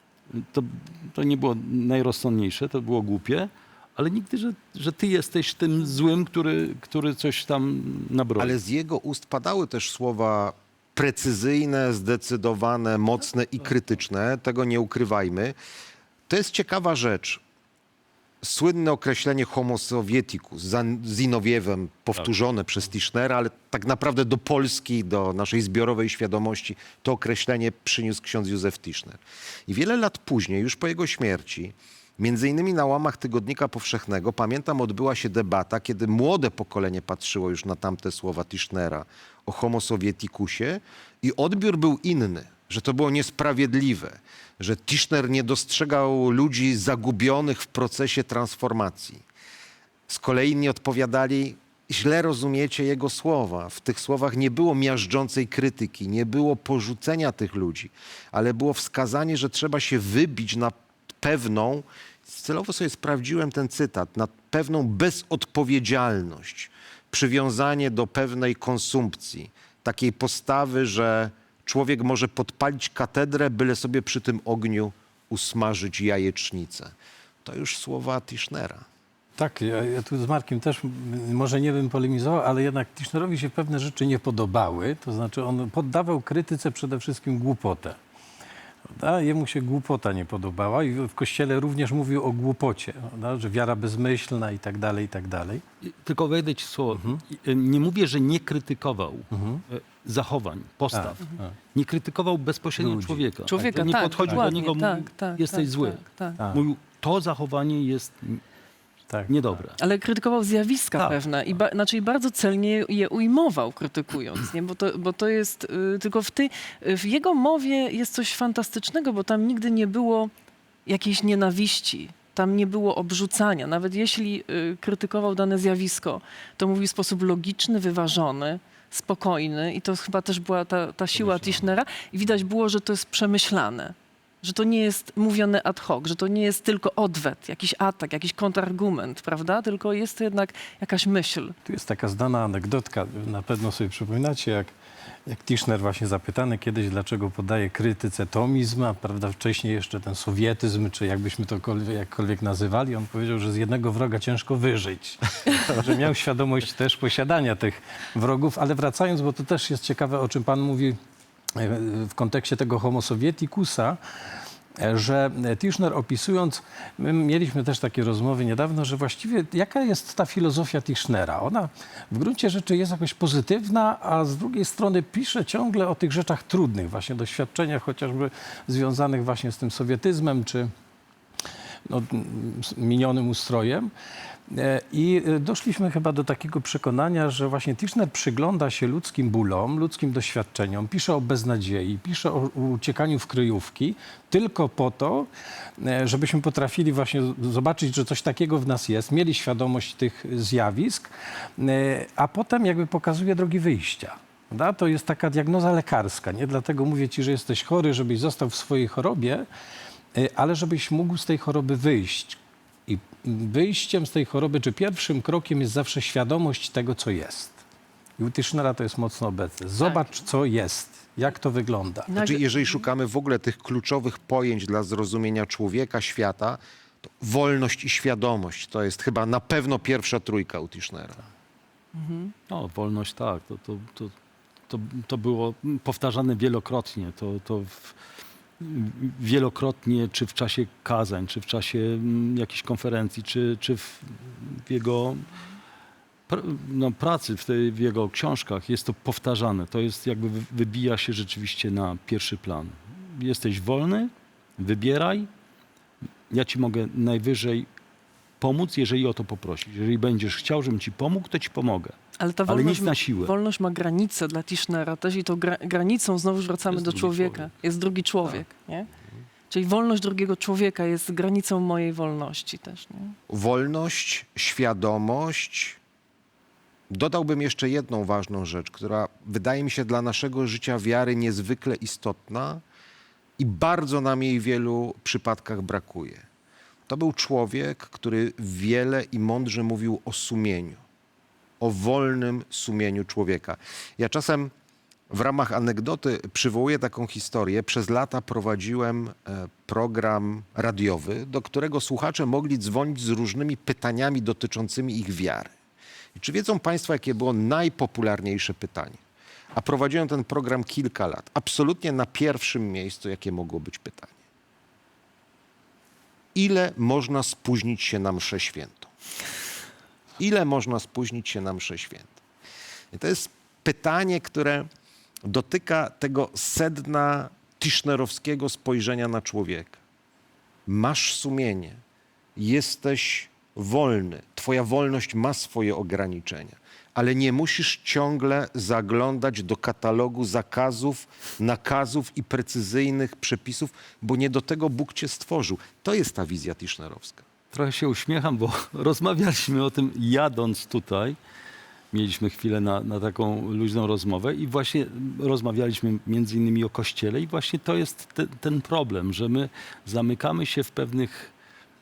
to, to nie było najrozsądniejsze, to było głupie, ale nigdy, że, że ty jesteś tym złym, który, który coś tam nabroi. Ale z jego ust padały też słowa precyzyjne, zdecydowane, mocne i krytyczne. Tego nie ukrywajmy. To jest ciekawa rzecz. Słynne określenie homo sovieticus za Zinowiewem powtórzone przez Tischnera, ale tak naprawdę do Polski, do naszej zbiorowej świadomości to określenie przyniósł ksiądz Józef Tischner. I wiele lat później, już po jego śmierci, Między innymi na łamach Tygodnika Powszechnego, pamiętam, odbyła się debata, kiedy młode pokolenie patrzyło już na tamte słowa Tischnera o homo sovieticusie i odbiór był inny, że to było niesprawiedliwe, że Tischner nie dostrzegał ludzi zagubionych w procesie transformacji. Z kolei inni odpowiadali, źle rozumiecie jego słowa. W tych słowach nie było miażdżącej krytyki, nie było porzucenia tych ludzi, ale było wskazanie, że trzeba się wybić na pewną, celowo sobie sprawdziłem ten cytat, na pewną bezodpowiedzialność, przywiązanie do pewnej konsumpcji, takiej postawy, że człowiek może podpalić katedrę, byle sobie przy tym ogniu usmażyć jajecznicę. To już słowa Tischnera. Tak, ja, ja tu z Markiem też może nie bym polemizował, ale jednak Tischnerowi się pewne rzeczy nie podobały. To znaczy on poddawał krytyce przede wszystkim głupotę. Prawda? Jemu się głupota nie podobała i w kościele również mówił o głupocie, prawda? że wiara bezmyślna i tak dalej, i tak dalej. Tylko wejdę ci słowo. Mhm. Y, Nie mówię, że nie krytykował y, zachowań, postaw. A, a. Nie krytykował bezpośrednio Ludzi. człowieka. Człowieka, nie tak, podchodził do dokładnie, niego, tak, mówił, tak, jesteś tak, zły. Tak, tak. Tak. Mówił, to zachowanie jest Tak. niedobre. Ale krytykował zjawiska Tak, pewne i ba, znaczy bardzo celnie je ujmował, krytykując, nie? Bo, to, bo to jest y, tylko w, tej, w jego mowie jest coś fantastycznego, bo tam nigdy nie było jakiejś nienawiści. Tam nie było obrzucania. Nawet jeśli y, krytykował dane zjawisko, to mówił w sposób logiczny, wyważony, spokojny i to chyba też była ta, ta siła Tischnera. I widać było, że to jest przemyślane. Że to nie jest mówione ad hoc, że to nie jest tylko odwet, jakiś atak, jakiś kontrargument, prawda? Tylko jest to jednak jakaś myśl. Tu jest taka znana anegdotka, na pewno sobie przypominacie, jak, jak Tischner właśnie zapytany kiedyś, dlaczego podaje krytyce tomizm, a prawda, wcześniej jeszcze ten sowietyzm, czy jakbyśmy to kolwiek- jakkolwiek nazywali, on powiedział, że z jednego wroga ciężko wyżyć. że miał świadomość też posiadania tych wrogów, ale wracając, bo to też jest ciekawe, o czym pan mówi w kontekście tego homo sovieticusa, że Tischner opisując, my mieliśmy też takie rozmowy niedawno, że właściwie jaka jest ta filozofia Tischnera? Ona w gruncie rzeczy jest jakoś pozytywna, a z drugiej strony pisze ciągle o tych rzeczach trudnych, właśnie doświadczeniach chociażby związanych właśnie z tym sowietyzmem, czy, no, minionym ustrojem. E, I e, doszliśmy chyba do takiego przekonania, że właśnie Tischner przygląda się ludzkim bólom, ludzkim doświadczeniom, pisze o beznadziei, pisze o uciekaniu w kryjówki, tylko po to, e, żebyśmy potrafili właśnie zobaczyć, że coś takiego w nas jest, mieli świadomość tych zjawisk, a potem jakby pokazuje drogi wyjścia. Prawda? To jest taka diagnoza lekarska, nie? Dlatego mówię ci, że jesteś chory, żebyś został w swojej chorobie, ale żebyś mógł z tej choroby wyjść. I wyjściem z tej choroby, czy pierwszym krokiem jest zawsze świadomość tego, co jest. I u Tischnera to jest mocno obecne. Zobacz, co jest, jak to wygląda. I Znaczy, jeżeli szukamy w ogóle tych kluczowych pojęć dla zrozumienia człowieka, świata, to wolność i świadomość to jest chyba na pewno pierwsza trójka u Tischnera. No, wolność tak, to, to, to, to, to było powtarzane wielokrotnie. To, to w, wielokrotnie, czy w czasie kazań, czy w czasie mm, jakichś konferencji, czy, czy w, w jego pr- no, pracy, w, tej, w jego książkach jest to powtarzane. To jest jakby wy- wybija się rzeczywiście na pierwszy plan. Jesteś wolny, wybieraj. Ja ci mogę najwyżej pomóc, jeżeli o to poprosisz. Jeżeli będziesz chciał, żebym ci pomógł, to ci pomogę. Ale ta Ale wolność, nic na siłę. wolność ma granicę dla Tischnera też i tą gra, granicą znowu wracamy Jest do człowieka. człowiek. Jest drugi człowiek, nie? Czyli wolność drugiego człowieka jest granicą mojej wolności też, nie? wolność, świadomość. Dodałbym jeszcze jedną ważną rzecz, która wydaje mi się dla naszego życia wiary niezwykle istotna i bardzo nam jej w wielu przypadkach brakuje. To był człowiek, który wiele i mądrze mówił o sumieniu, o wolnym sumieniu człowieka. Ja czasem w ramach anegdoty przywołuję taką historię. Przez lata prowadziłem e, program radiowy, do którego słuchacze mogli dzwonić z różnymi pytaniami dotyczącymi ich wiary. I czy wiedzą Państwo, jakie było najpopularniejsze pytanie? A prowadziłem ten program kilka lat. Absolutnie na pierwszym miejscu, jakie mogło być pytanie. Ile można spóźnić się na mszę świętą? Ile można spóźnić się na mszę świętą? I to jest pytanie, które dotyka tego sedna tischnerowskiego spojrzenia na człowieka. Masz sumienie, jesteś wolny, twoja wolność ma swoje ograniczenia, ale nie musisz ciągle zaglądać do katalogu zakazów, nakazów i precyzyjnych przepisów, bo nie do tego Bóg cię stworzył. To jest ta wizja tischnerowska. Trochę się uśmiecham, bo rozmawialiśmy o tym jadąc tutaj. Mieliśmy chwilę na, na taką luźną rozmowę i właśnie rozmawialiśmy między innymi o Kościele i właśnie to jest te, ten problem, że my zamykamy się w pewnych